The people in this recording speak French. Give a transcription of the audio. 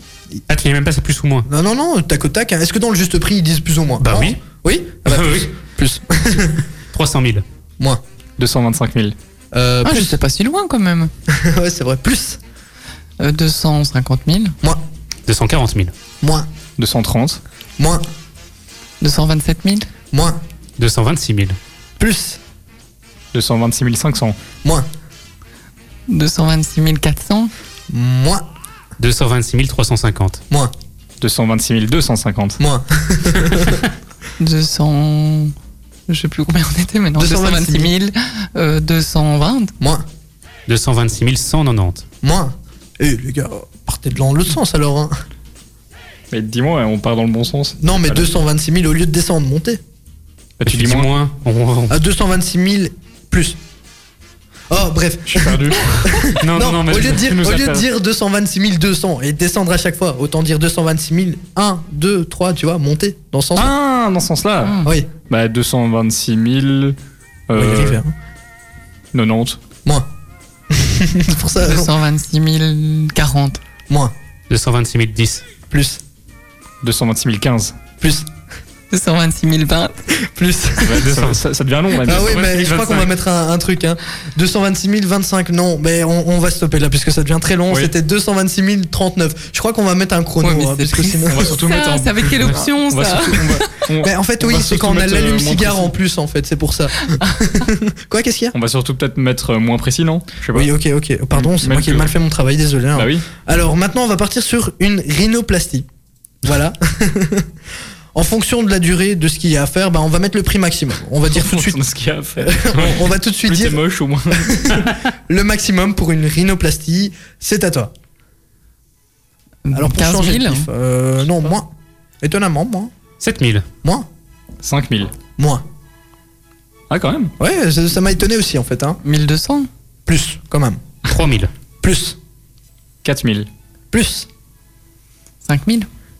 Ah, tu n'es même pas c'est plus ou moins. Non, non, non, tac au tac. hein. Est-ce que dans le juste prix, ils disent plus ou moins Bah Non oui. Oui Ah bah, oui. Plus. 300 000. Moins. 225 000. Euh, Ah, plus. j'étais pas si loin quand même. ouais, c'est vrai. Plus. Euh, 250 000 Moins. 240 000. Moins. 230. Moins. 227 000 Moins. 226 000. Plus. 226 500. Moins. 226 400 Moins. 226 350. Moins. 226 250. Moins. 200... Je sais plus combien on était maintenant. 226 000. 226 000 euh, 220 Moins. 226 190. Moins. Eh, les gars, par- partez dans l'autre sens alors. hein. Mais dis-moi, hein, on part dans le bon sens. Non, mais Voilà. 226 000 au lieu de descendre, monter. Bah, tu dis moi, moins. On- on- À 226 000 plus. Oh, bref. je suis perdu. Non, non, non, mais au lieu, de tu dire, nous au as lieu de fait- dire 226 200 et descendre à chaque fois, autant dire 226 000, 1, 2, 3, tu vois, monter dans ce sens. ah, dans ce sens-là. Ah. oui, Bah 226 000. oui, Euh, River. 90. Moins. C'est pour ça, non, 226 040. moins, 226 010 plus, 226 015. plus, 226 020. plus. ça, ça- ça devient long là. Ah oui, 226 mais je crois qu'on va 25. mettre un, un truc. Hein. 226 025, non, mais on, on va stopper là puisque ça devient très long. Oui. C'était 226 039. Je crois qu'on va mettre un chrono. Ouais, mais hein, c'est parce que triste. sinon- On va surtout mettre Ça, en. ça va être quelle option on va ça surtout- on va- on- Mais en fait, on oui, va c'est surtout quand on a mettre, euh, l'allume-cigare moins en plus, en fait, c'est pour ça. Quoi, qu'est-ce qu'il y a On va surtout peut-être mettre euh, moins précis, non Je sais pas. Oui, ok, ok. Pardon, c'est Même moi qui ai que- mal fait mon travail, désolé. hein. Bah oui. Alors maintenant, on va partir sur une rhinoplastie. Voilà. en fonction de la durée de ce qu'il y a à faire, bah, on va mettre le prix maximum. On va dire tout de suite. ce qu'il y a à faire. on va tout de suite Plus t'es dire moche, au moins. le maximum pour une rhinoplastie. C'est à toi. Alors pour 15 000. changer de hein. kiff, euh, non, moins. Étonnamment, moins. 7000. Moins. 5 000. Moins. Ah, quand même. Ouais, ça ça m'a étonné aussi en fait. Hein. 1200. Plus, quand même. 3000. Plus. 4 000. Plus. 5000.